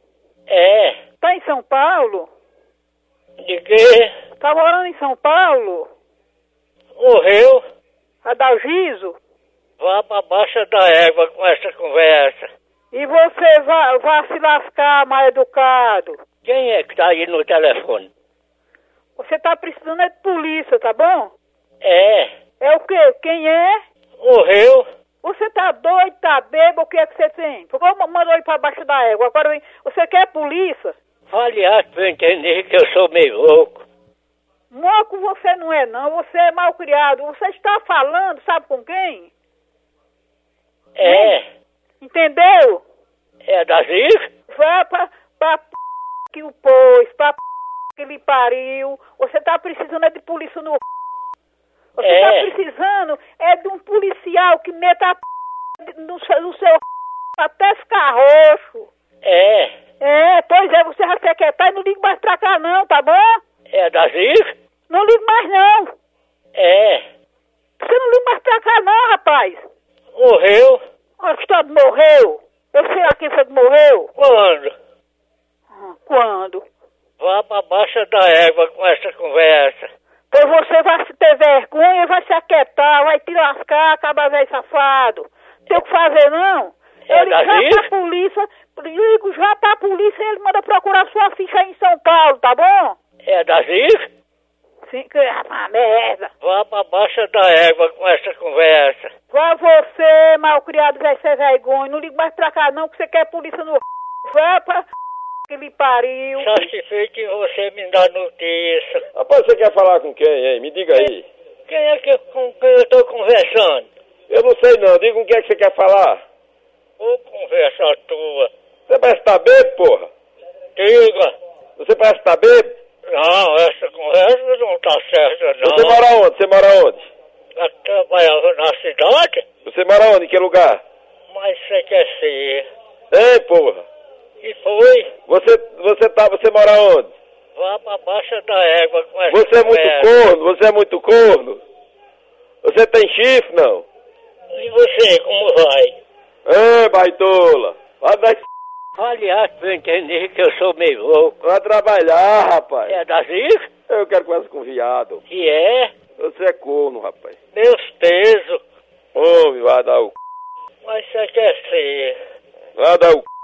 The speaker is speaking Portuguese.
é. Tá em São Paulo? De que Tá morando em São Paulo? morreu. Adalgiso? Vá pra baixa da égua com essa conversa. E você vai, vai se lascar, mal educado. Quem é que tá aí no telefone? Você tá precisando é de polícia, tá bom? É, É o quê? Quem é? morreu. Você tá doido, tá bêbado, o que é que você tem? Por favor, manda ele pra baixo da égua. Agora, vem. você quer polícia? Fale alto pra eu entender que eu sou meio louco. Moco você não é não, você é mal criado. Você está falando, sabe com quem? É, Entendeu? é da Ziz? Vá pra, pra p... que o pôs, pra p... que lhe pariu. Você tá precisando é de polícia no... Você É. tá precisando é de um policial que meta a p... no, seu- no seu... até ficar roxo. É, É, pois é, você já se quietar e não liga mais pra cá não, tá bom? é da Ziz? Não liga mais não. É, Você não liga mais pra cá não, rapaz. morreu. O Estado morreu. Eu sei lá quem foi que morreu. Quando? Ah, Quando? Vá pra baixa da égua com essa conversa. Pois você vai se ter vergonha, vai se aquietar, vai te lascar, acaba velho safado. Tem o que fazer, não? É Ele da já gente? pra polícia, ligo já pra polícia e ele manda procurar sua ficha aí em São Paulo, tá bom? É da Ziz? Sim, que é uma merda. Vá pra baixa da égua com essa conversa. Vai você, malcriado, vai ser vergonha. Não liga mais pra cá, não, que você quer polícia no. Vai pra. que lhe pariu. Satisfeito em você me dar notícia. Rapaz, você quer falar com quem, hein? Me diga aí. Quem é que, com quem eu tô conversando? Eu não sei não, diga com quem é que você quer falar. Ô, conversa tua. Você parece estar bêbado, porra. Diga. Você parece estar bêbado. Não, essa conversa não tá certa, Você não. mora onde? Você mora onde? Eu trabalhava na cidade, Você mora onde? Em que lugar? mas você quer ser. Hein, porra? E foi. Você, você tá, você mora onde? Vá pra baixa da égua com essa Você é muito conversa. corno, você é muito corno. Você tem chifre, não? E você, como vai? Ei, baitola. Vai, dar c- Aliás, pra entender que eu sou meio louco. vai trabalhar, rapaz. É da Ziz? Eu quero conversa com viado. E é. Você é corno, rapaz. Meus pesos. Homem, vai dar o c... Mas isso aqui é feio. Nada o c...